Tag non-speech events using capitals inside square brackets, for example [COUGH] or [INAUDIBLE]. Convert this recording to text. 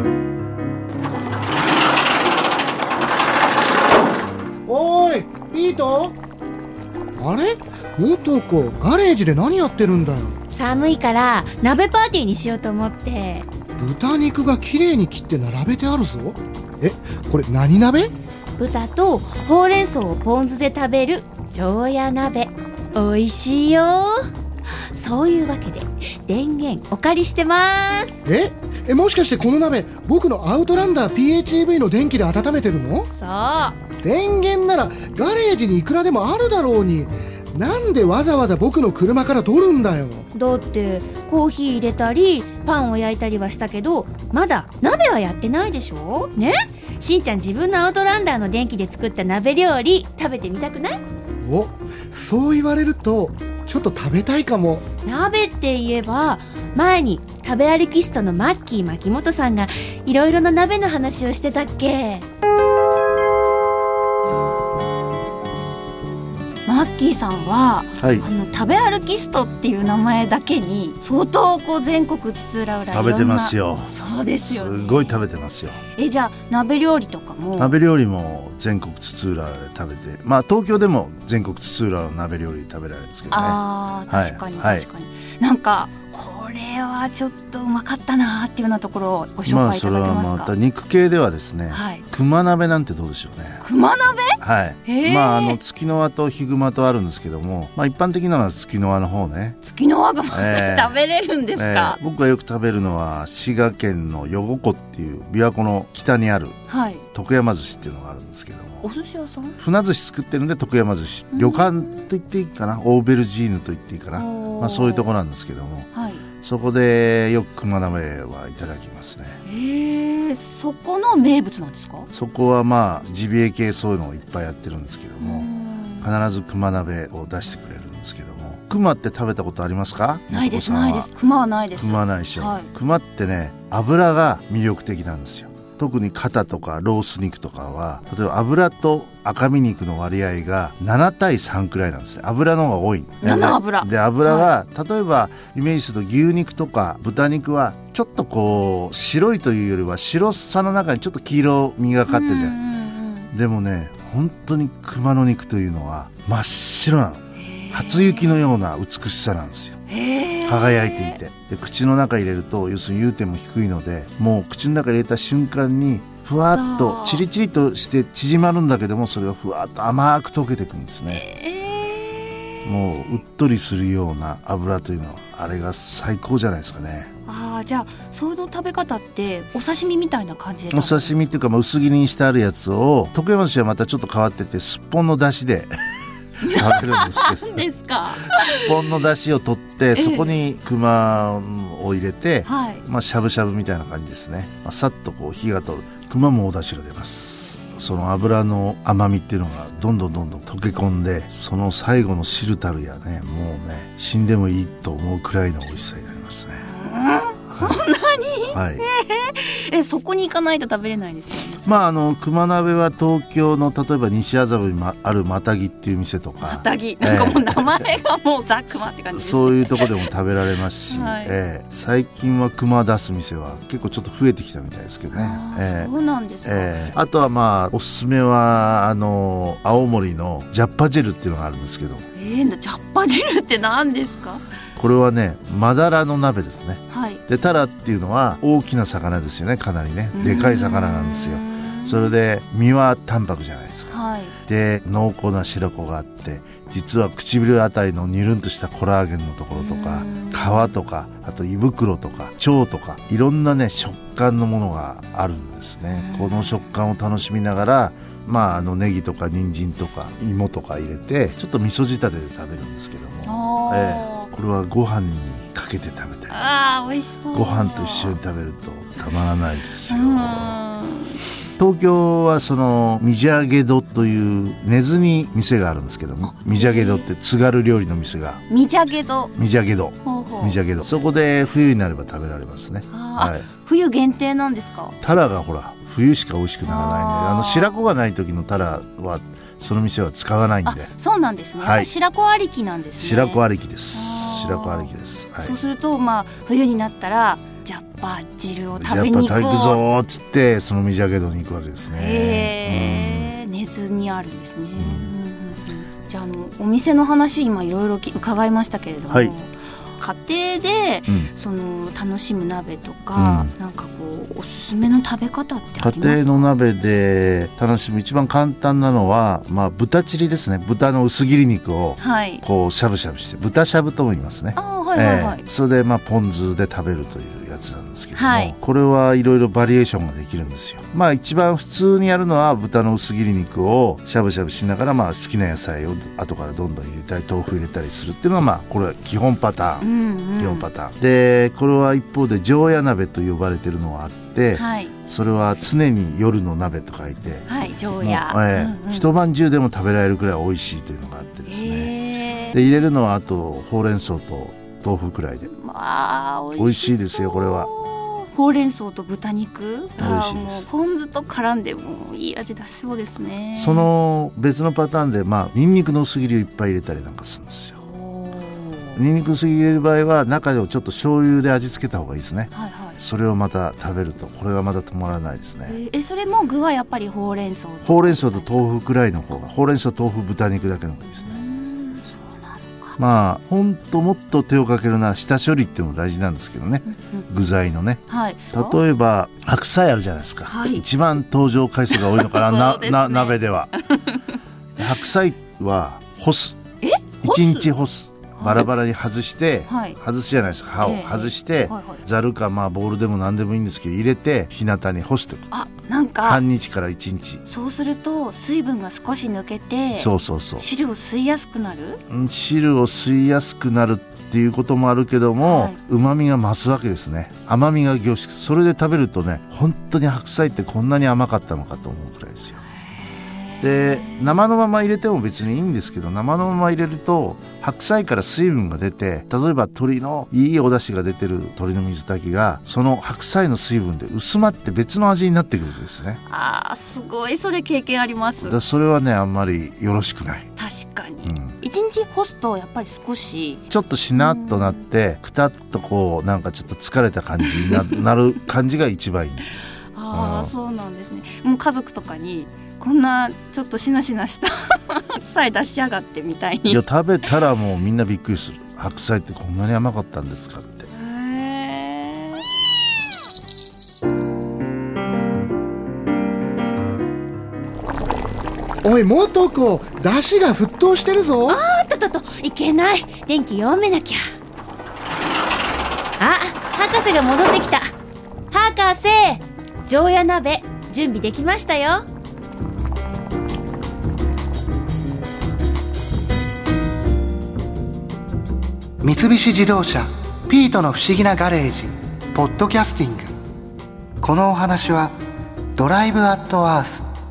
おーいピートあれ男ガレージで何やってるんだよ寒いから鍋パーティーにしようと思って豚肉が綺麗に切って並べてあるぞえこれ何鍋豚とほうれん草をポン酢で食べる常夜鍋美味しいよそういうわけで電源お借りしてますええもしかしてこの鍋僕のアウトランダー PHEV の電気で温めてるのそう電源ならガレージにいくらでもあるだろうになんでわざわざ僕の車から取るんだよだってコーヒー入れたりパンを焼いたりはしたけどまだ鍋はやってないでしょねしんちゃん自分のアウトランダーの電気で作った鍋料理食べてみたくないおそう言われるとちょっと食べたいかも鍋って言えば前に食べ歩きストのマッキー牧本さんがいろいろな鍋の話をしてたっけマッキーさんははいあの食べ歩きストっていう名前だけに相当こう全国津々浦々食べてますよよそうですよ、ね、すごい食べてますよえじゃあ鍋料理とかも鍋料理も全国津々浦々で食べてまあ東京でも全国津々浦々の鍋料理食べられるんですけどねあーはい確かに確はいかに、なんかこれはちょっとうまかったなーっていうようなところをご紹まあ介いそただれけはまますか、た肉系ではですね、はい熊鍋なんてどうでしょうね熊鍋はい、へーまああの月の輪とヒグマとあるんですけども、まあ、一般的なのは月の輪の方ね月のワグマええ食べれるんですかえ、ー僕がよく食べるのは滋賀県の余呉湖っていう琵琶湖の北にあるはい徳山寿司っていうのがあるんですけどもお寿司屋さん船寿司作ってるんで徳山寿司旅館と言っていいかなオーベルジーヌと言っていいかな、おーまあ、そういうとこなんですけどもはいそこでよく熊鍋はいただきますねええそこの名物なんですかそこはまあジビエ系そういうのをいっぱいやってるんですけどうもん必ず熊鍋を出してくれるんですけども熊って食べたことありますかないです猫なさんいはです熊はないです熊ないし、はい熊ってね油が魅力的なんですよ特に肩とかロース肉とかは例えば油と赤身肉の割合が7対3くらいなんですね油の方が多い7油で油が、例えばイメージすると牛肉とか豚肉はちょっとこう白いというよりは白さの中にちょっと黄色みがかってるじゃんんでもね本当に熊の肉というのは真っ白なの初雪のような美しさなんですよ輝いていてで口の中入れると要するに融点も低いのでもう口の中入れた瞬間にふわっそとうチリチリとして縮まるんだけどもそれがふわっと甘く溶けていくんですねもううっとりするような油というのはあれが最高じゃないですかねああじゃあその食べ方ってお刺身みたいな感じでお刺身っていうかまあ薄切りにしてあるやつを徳山市はまたちょっと変わっててすっぽんの出汁で [LAUGHS] 食べるんですけどなん [LAUGHS] ですかスッポンの出汁を取ってそこに熊を入れて、はいまあ、しゃぶしゃぶみたいな感じですね、まあ、さっとこう火が通る熊もお出汁が出ますその油の甘みっていうのがどんどんどんどん溶け込んでその最後の汁たるやねもうね死んでもいいと思うくらいの美味しさになりますねそんなにはいえそこに行かないと食べれないんですよねまああの熊鍋は東京の例えば西麻布にまあるマタギっていう店とかタギなんかもう名前がもうザ・クマって感じです、ね、そういうとこでも食べられますし、はいええ最近は熊出す店は結構ちょっと増えてきたみたいですけどね。あーええそうなんですか、ええあとはまあおすすめはあの青森のジャッパジェルっていうのがあるんですけどえーなジャッパ汁って何ですかこれはねマダラの鍋ですねはいでタラっていうのは大きな魚ですよねかなりねでかい魚なんですよそれで身は淡白じゃないですかはいで濃厚な白子があって実は唇あたりのにゅるんとしたコラーゲンのところとか皮とかあと胃袋とか腸とかいろんなね食感のものがあるんですねこの食感を楽しみながらまああのネギとか人参とか芋とか入れてちょっと味噌仕立てで食べるんですけども、えあーえこれはご飯にかけて食べたりあー美味しそうご飯と一緒に食べるとたまらないですうよ。ーん東京はそのみじゃげどという根津に店があるんですけどもみじゃげどって津軽料理の店がみじゃげどみじゃげどほうほうみじゃげどそこで冬になれば食べられますねあーはい冬限定なんですかタラがほら冬しか美味しくならないのであーあの白子がない時のタラはその店は使わないんあで、そうなんですね。はい白子ありきなんですね。白子あありきですあー白子ありきですはいそうするとまあ冬になったらジャッパー汁をじ食ゃあやべっぱに行こう。体育ぞーっつってその水揚げ堂に行くわけですへね、え、根津にあるんですね。うんうんうんじゃああのお店の話今いろいろき伺いましたけれども、はい家庭でうんうんその楽しむ鍋とか、なんかこうおすすめの食べ方ってありますか？家庭の鍋で楽しむ一番簡単なのは、まあ、豚チリですね豚の薄切り肉をはい。こうしゃぶしゃぶして豚しゃぶとも言いますねああはいはいはい。ええそれでまあポン酢で食べるというやつなんですけども、はいこれはいろいろバリエーションができるんですよまあ一番普通にやるのは豚の薄切り肉をしゃぶしゃぶしながらまあ好きな野菜を後からどんどん入れたり豆腐入れたりするっていうのはまあこれは基本パターうン、んうん。基本パターンでこれは一方で常夜鍋と呼ばれてるのがあって、はいそれは常に夜の鍋と書いて、はい常もうえ夜。え一晩中でも食べられるくらい美味しいというのがあってですね、ね。で入れるのはあとほうれん草と豆腐くらいでまあ美味しいですよこれはほうれん草と豚肉が美味しいでもすうポン酢と絡んでもういい味出しそうですねその別のパターンでまあニンニクの薄切りをいっぱい入れたりなんかするんですよおーニンニク薄切り入れる場合は中をちょっと醤油で味付けた方がいいですねはいはいそれをまた食べるとこれはまた止まらないですえねーえそれも具はやっぱりほうれん草とほうれん草と豆腐くらいの方がほうれん草豆腐豚肉だけの方がいいですうねんそうなのかまあほんともっと手をかけるのは下処理っていうのも大事なんですけどねうんうん具材のねはい例えば白菜あるじゃないですか、はい一番登場回数が多いのか [LAUGHS] な、そうですねなな鍋 [LAUGHS] では白菜は干すえ干す一日干すバラバラに外して、はい外すじゃないですか歯をええ外しはて、いはいざるかまあボールでも何でもいいんですけど入れて日向に干しておくあなんか半日から一日そうすると水分が少し抜けてそうそうそう汁を吸いやすくなるうん汁を吸いやすくなるっていうこともあるけどはもいうま、みが増すわけですね甘みが凝縮それで食べるとね本当に白菜ってこんなに甘かったのかと思うくらいですよで生のまま入れても別にいいんですけど生のまま入れると白菜から水分が出て例えば鶏のいいお出汁が出てる鶏の水炊きがその白菜の水分で薄まって別の味になってくるんですねあーすごいそれ経験ありますだからそれはねあんまりよろしくない、確かうにん、一日干すとやっぱり少しちょっとしなっとなってくたっとこうなんかちょっと疲れた感じにななる感じが一番いいああうんそうなんですねもう家族とかにこんなちょっとしなしなした [LAUGHS] さえ出しやがってみたいいにや食べたらもうみんなびっくりする白菜ってこんなに甘かったんですかってへーおい元子出汁が沸騰してるぞあったとといけない電気読めなきゃあ博士が戻ってきた博士常夜鍋準備できましたよ三菱自動車「ピートの不思議なガレージ」「ポッドキャスティング」このお話は「ドライブ・アット・アース」